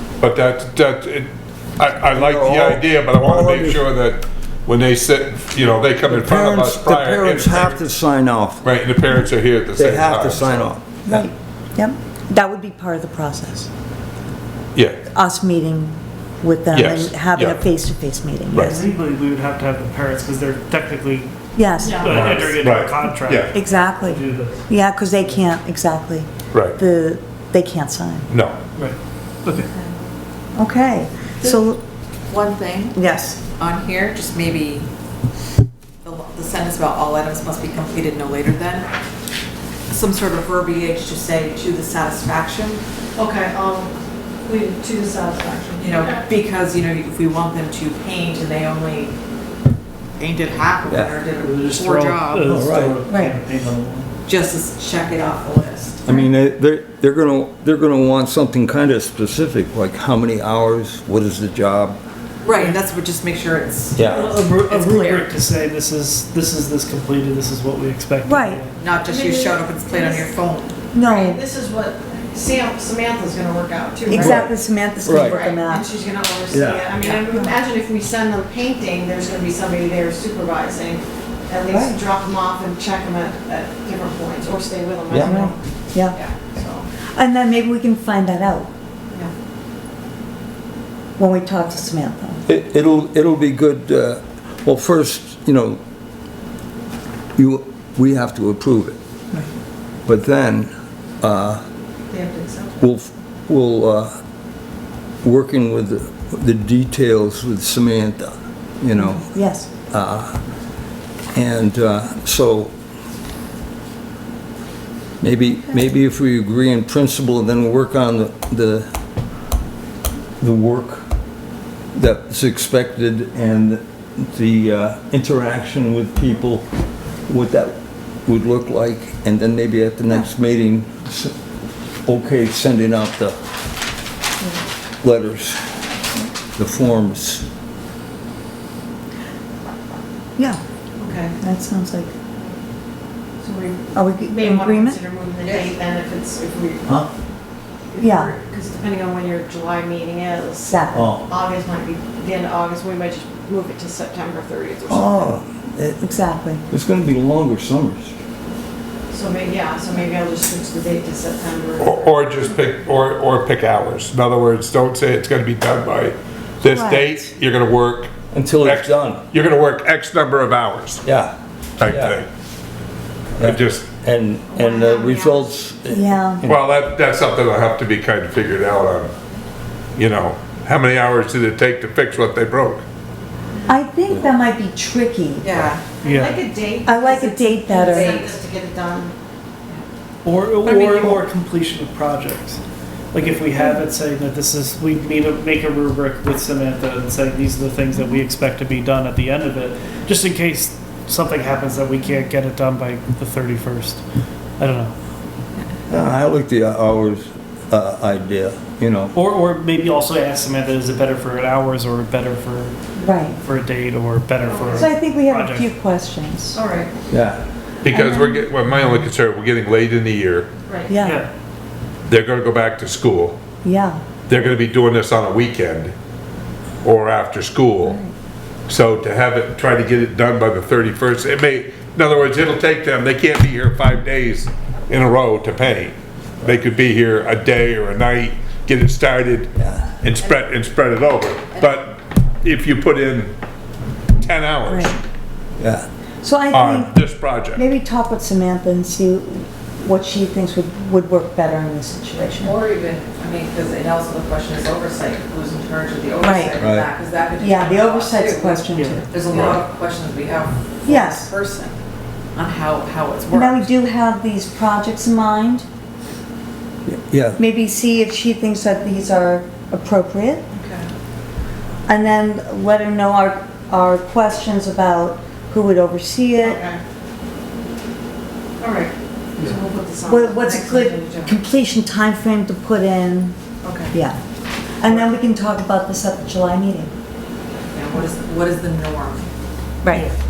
but that, that, it- I, I like They're the all- idea, but I want all to under- make sure that when they sit, you know, they come in front of Parents, us the prior. and parents the have to parents- sign off. Right, and the parents are here at the same They time. have to sign so- off. Right, yep, that would be part of the process, Yeah, us meeting with them Yes, and having a yeah. face-to-face meeting, Right. yes. Legally, we would have to have the parents because they're technically Yes, uh, entering into Right. a contract. Yeah. to exactly, Do this, yeah, because they can't, exactly, right, the, they can't sign. no, right. Okay. Okay, so, One thing yes, on here, just maybe the the sentence about all items must be completed no later than, some sort of verbiage to say to the satisfaction, Okay, um, we, to the satisfaction. you know, because, you know, if we want them to paint and they only painted half of it or We'll did just poor throw- job, uh, just All throw a Right. campaign on the wall. just to check it off the list. I mean, they, they're, they're gonna, they're gonna want something kind of specific, like how many hours, what is the job? Right, and that's what, just make sure it's A Yeah. ru- a It's clear. rubric to say, this is, this is this completed, this is what we expect. Right. not just you showed up and it's played on your phone. Right, no, This is what Sam, Samantha's gonna work out too, right? exactly, Samantha's gonna Right. work them Right, and out. she's gonna oversee it. Yeah. I mean, I would imagine if we send them painting, there's gonna be somebody there supervising. At Right. least drop them off and check them at, at different points, or stay with them. I Yeah. don't know. Yeah, Yeah, so, and then maybe we can find that out yeah. when we talk to Samantha. It, it'll, it'll be good, uh, well, first, you know, you, we have to approve it. But then, They have to accept it. we'll, we'll, uh, working with the- the details with Samantha, you know, Yes, and uh, so maybe, maybe if we agree in principle, then we'll work on the, the, the work that's expected and the uh, interaction with people, what that would look like, and then maybe at the next meeting, s- okay, sending out the letters, the forms. yeah, Okay, that sounds like, so we are we may in want to agreement? consider moving the date then if it's, if we. Huh? Yeah. Because depending on when your July meeting is. Exactly. Oh, August might be, the end of August, we might just move it to September 30th or something. oh, it- Exactly, It's gonna be longer summers. So maybe, yeah, so maybe I'll just switch the date to September. or, or just pick, or, or pick hours. In other words, don't say it's gonna be done by this Right. date, you're gonna work. Until it's X- done. You're gonna work X number of hours, Yeah. type Yeah. thing. It just, And, and the results, yeah. Well, that, that's something that'll have to be kind of figured out on, you know, how many hours did it take to fix what they broke? I think that might be tricky. Yeah, I Yeah. like a date. I like a date better. Just to get it done. Or, I mean, or, you- or completion of projects. Like if we have it saying that this is, we need to make a rubric with Samantha and say these are the things that we expect to be done at the end of it, just in case something happens that we can't get it done by the thirty-first. I don't know. I like the hours, uh, idea, you know. Or, or maybe also ask Samantha, is it better for hours or better for, Right. for a date or better for? So I think we have a Project. few questions. All right, Yeah. Because we're get, well, my only concern, we're getting late in the year, right. Yeah, Yeah, they're gonna go back to school, yeah, they're gonna be doing this on a weekend or after school. So to have it, try to get it done by the thirty-first, it may, in other words, it'll take them, they can't be here five days in a row to paint. They could be here a day or a night, get it started and spread, and spread it over. But if you put in ten hours right. Yeah. So I on think this project, maybe talk with Samantha and see what she thinks would, would work better in this situation. or even, I mean, because it also the question is oversight, who's in charge of the oversight of Right. that? Because that could. Yeah, the change a lot, oversight's a too. question too. There's a lot of questions we have for Yes. this person on how, how it's And Now we worked. do have these projects in mind. Yeah, Maybe see if she thinks that these are appropriate. Okay. And then let her know our, our questions about who would oversee it, Okay. All right, so we'll put this on. what- what's a next good agenda. completion timeframe to put in. Okay, Yeah, and then we can talk about this at the July meeting. And what is, what is the norm Right.